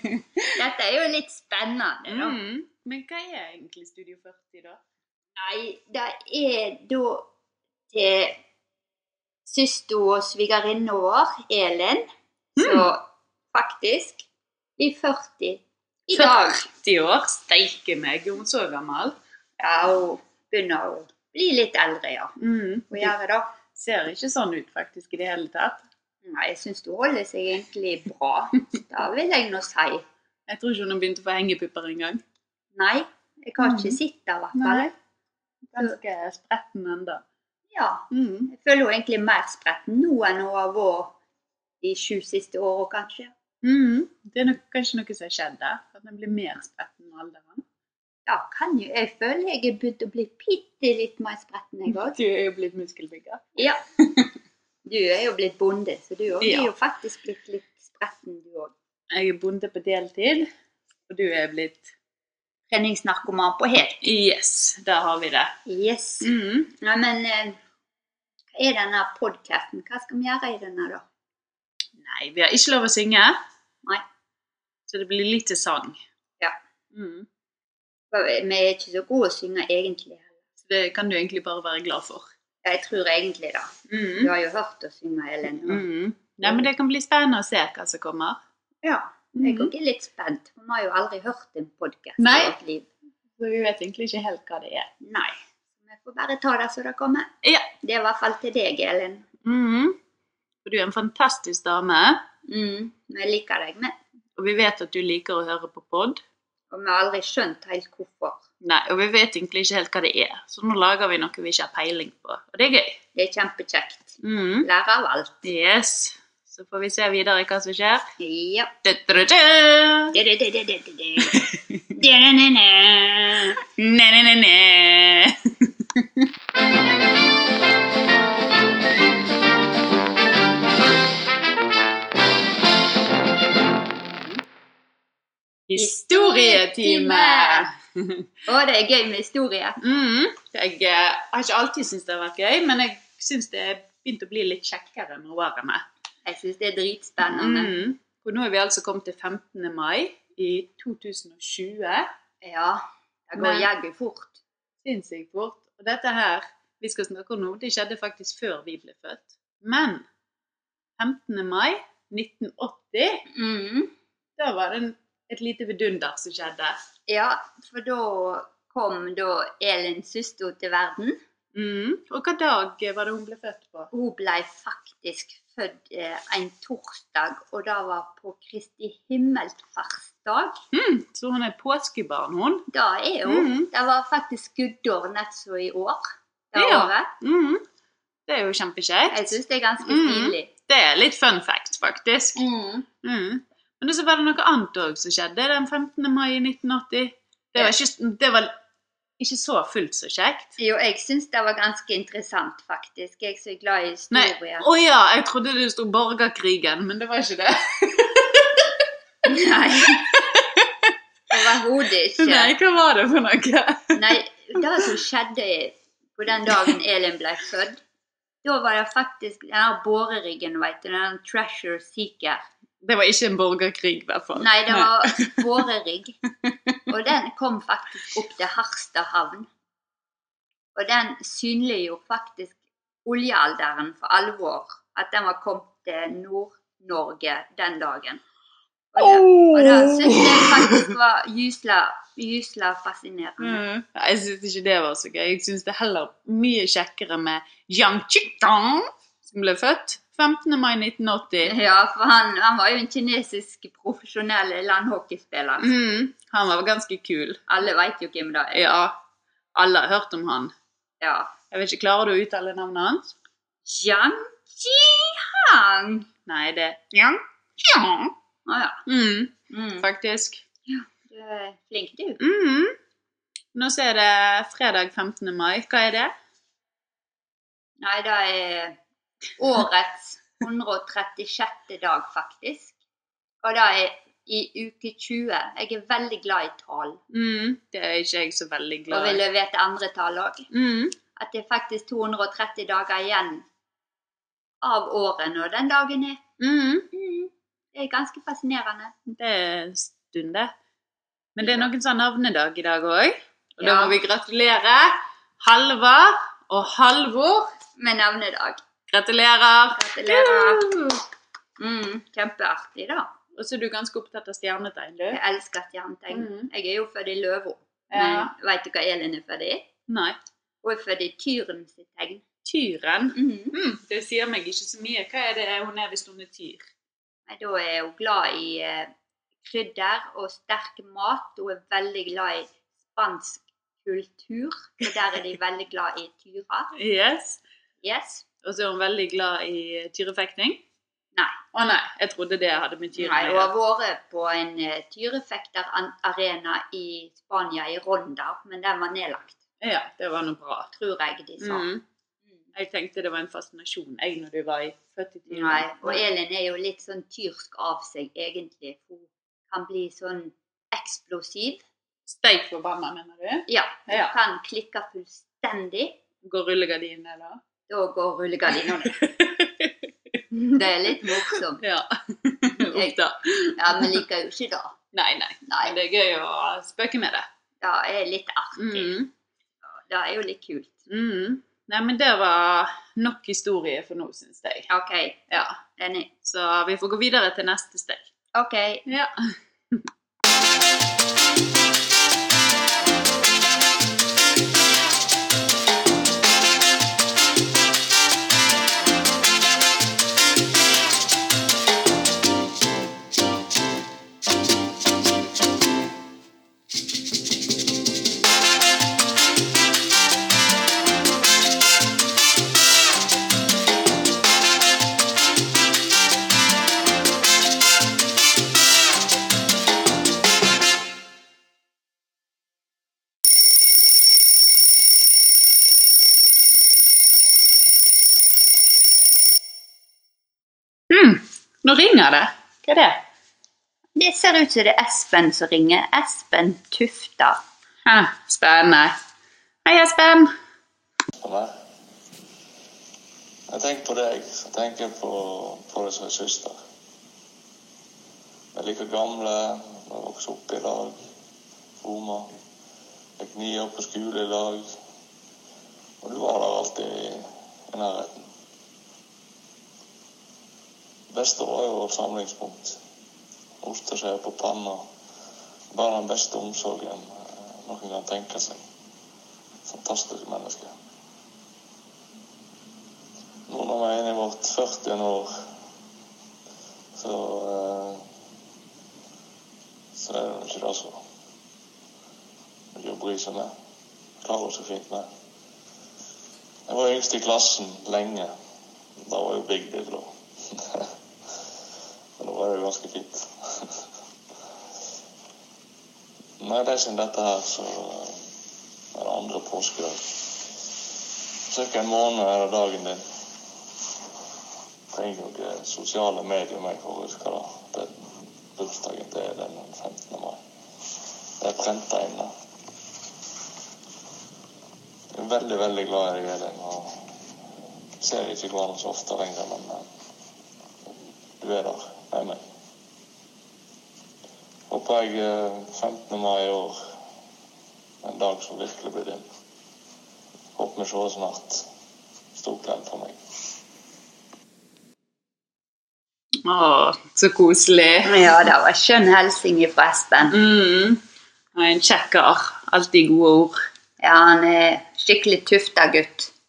Dette er jo litt spennende, da. Mm. Men hva er egentlig Studio 40, da? Nei, det er da til søster og svigerinne vår, Elin. Så faktisk i 40 i dag. 40 år? Steike meg, er hun så gammel? Ja, hun begynner å bli litt eldre, ja. Mm. Hun gjør det, da. Ser ikke sånn ut faktisk i det hele tatt. Mm. Nei, jeg syns hun holder seg egentlig bra. Det vil jeg nå si. Jeg tror ikke hun har begynt å få hengepupper engang. Nei, jeg kan Mhm. ikke sitte, i hvert fall. Ganske spretten ennå. Ja. Mm. Jeg føler jo egentlig mer spretten nå enn hun har vært de sju siste åra, kanskje. Mm. Det er nok, kanskje noe som har skjedd der. At den blir mer spretten med alderen. Ja, kan jo. Jeg føler jeg er begynt å bli bitte litt mer spretten, jeg òg. Du er jo blitt muskelbygger. Ja. Du er jo blitt bonde, så du òg Ja. er jo faktisk blitt litt spretten, du òg. Jeg er bonde på deltid, og du er blitt Treningsnarkoman på helt. Yes, der har vi det. Yes. Mm. Nei, men eh, hva er denne podkasten? Hva skal vi gjøre i denne, da? Nei, vi har ikke lov å synge. Nei. Så det blir lite sang. Ja. Mm. For Vi er ikke så gode å synge egentlig. heller. Så det kan du egentlig bare være glad for. Ja, Jeg tror egentlig det. Du Mm. har jo hørt oss synge, Ellen. og- Mm. Nei, men det kan bli spennende å se hva som kommer. Ja. Jeg Mhm. òg er litt spent. for Vi har jo aldri hørt en podkast Nei. i vårt liv. Så vi vet egentlig ikke helt hva det er. Nei. Vi får bare ta det som det kommer. Ja. Det er i hvert fall til deg, Elin. Mm. For du er en fantastisk dame, Mm. Vi liker deg, men og vi vet at du liker å høre på pod. og vi har aldri skjønt helt hvorfor. Nei, og vi vet egentlig ikke helt hva det er. Så nå lager vi noe vi ikke har peiling på, og det er gøy. Det er kjempekjekt. Mm. Lære av alt. Yes. Så får vi se videre hva som skjer. Ja. Du-du-du-du! Du-du-du-du-du-du. Du-du-du-du. Ne-ne-ne-ne! Historietime! Å, det er gøy med historie. Mm, jeg eh, har ikke alltid syntes det har vært gøy, men jeg syns det er begynt å bli litt kjekkere med årene. Jeg syns det er dritspennende. Mm. Og nå er vi altså kommet til 15. mai i 2020. Ja. Det Men- går jaggu fort. sinnssykt fort. Og dette her vi skal snakke om nå, det skjedde faktisk før vi ble født. Men 15. mai 1980, Mm. da var det en, et lite vidunder som skjedde. Ja, for da kom da Elin søster til verden. Mm. Og hva dag var det hun ble født på? Hun ble faktisk født eh, en torsdag, og det var på Kristi himmelfartsdag. Mm. Så hun er påskebarn, hun. Det er hun. Mm. Det var faktisk skuddår nett som i år. Det Ja. året. Mm. Det er jo Jeg kjempekjekt. syns det er ganske Mm. stilig. Det er litt fun fact, faktisk. Mm. Mm. Men så var det noe annet òg som skjedde den 15. mai 1980. Det var ikke, det var ikke så fullt så kjekt. Jo, jeg syns det var ganske interessant, faktisk. Jeg er så glad i Nei, historie. Å ja, jeg trodde det sto borgerkrigen, men det var ikke det. Nei. Overhodet ikke. Nei, hva var det for noe? Nei, det som skjedde på den dagen Elin ble født, da var det faktisk den her boreriggen, vet du, den Treasure Seeker. Det var ikke en borgerkrig, i hvert fall. Nei, det var borerigg. Og den kom faktisk opp til Harstad havn. Og den synliggjorde faktisk oljealderen for alvor. At den var kommet til Nord-Norge den dagen. Og det, og det syns jeg faktisk var gysla, gysla fascinerende. Mm. Jeg syns ikke det var så gøy. Jeg syns det er heller mye kjekkere med Yang Chikang, som ble født 15. mai 1980. Ja, for han, han var jo en kinesisk profesjonell landhockeyspiller. Mm. Han var ganske kul. Alle vet jo hvem det er. Ja, alle har hørt om han. Ja. Jeg vet ikke, Klarer du å uttale navnet hans? Jiang Jihang. Nei, det er Yang Chikang. Å ja. Mm. Mm. Faktisk. Du er flink, du. Mhm. Nå så er det fredag 15. mai. Hva er det? Nei, det er årets 136. dag, faktisk. Og det er i uke 20. Jeg er veldig glad i tall, Mhm, Det er ikke jeg så veldig og glad i. ville vite andre tall òg. Mhm, At det er faktisk 230 dager igjen av året når den dagen er. Mhm. Mm. Det er ganske fascinerende. Det er en stund, det. Men det er noen sånn navnedag i dag òg. Og da Ja. må vi gratulere Halvard og Halvor. Med navnedag. Gratulerer. Gratulerer. Woo! Mm, kjempeartig, da. Og så er du ganske opptatt av stjernetegn, du. Jeg elsker stjernetegn. Mhm. Jeg er jo født i Løvo. Ja. Men veit du hva Elin er født i? Nei. Hun er født i Tyren sitt tegn. Tyren. Mhm. Mm, det sier meg ikke så mye. Hva er det hun er hvis hun er tyr? Nei, Da er hun glad i eh, krydder og sterk mat. Hun er veldig glad i spansk kultur. Så der er de veldig glad i tyrer. Yes. Yes. Og så er hun veldig glad i tyrefekting? Nei. Å nei, jeg trodde det hadde med tyren Nei, å hun gjøre. har vært på en eh, tyrefekterarena i Spania, i Ronda, men den var nedlagt, Ja, det var noe bra. tror jeg de sa. Mm. Mm. Jeg tenkte det var en fascinasjon, jeg, når du var i 40 Nei, og Elin er jo litt sånn tyrsk av seg, egentlig. Hun kan bli sånn eksplosiv. Steik forbanna, mener du? Ja, hun Ja. kan klikke fullstendig. Går rullegardinen, eller? Da går rullegardinene. Det er litt morsomt. ja. Uff da. Ja, men liker jo ikke det. Nei, nei. Nei. Men det er gøy å spøke med det. Ja, det er litt artig. Mm. Det er jo litt kult. Mm. Nei, men det var nok historie for nå, syns jeg. OK, Ja. enig. Så vi får gå videre til neste steg. OK. Ja. Mm. Nå ringer det. Hva er det? Det ser ut som det er Espen som ringer. Espen Tufta. Hæ, spennende. Hei, Espen. For meg. Jeg tenker på deg, så tenker jeg på, på deg som en søster. Vi er like gamle, vi har vokst opp i lag, Roma. Gikk ni år på skole i lag. Og du var der alltid i, i nærheten. Det beste var jo vårt samlingspunkt. Osteskjeer på panna. Bare den beste omsorgen eh, noen kan tenke seg. Fantastisk menneske. Nå når vi er inne i vårt 40. år, så eh, Så er det jo ikke det som mye å bry seg med. Klarer oss så fint med. Jeg var yngst i klassen lenge. Da var jo big deal, da. Men da var det jo ganske fint. Nei, det er siden dette her, så eh, er det andre påskedag. Cirka en måned er det dagen din. Trenger jo ikke sosiale eh, medier meg for å huske det. det bursdagen til er den 15. mai. Det er prenta inne. Jeg er veldig, veldig glad i deg, Elin. Og ser ikke hverandre så ofte lenger, men eh, du er der med meg. Håper jeg eh, 15. mai i år er en dag som virkelig blir din. Håper vi ses snart. Stor klem fra meg. Å, så koselig. Ja, det var skjønn hilsing fra Espen. Mm. Og en kjekker. Alltid gode ord. Ja, han er skikkelig Tufta-gutt.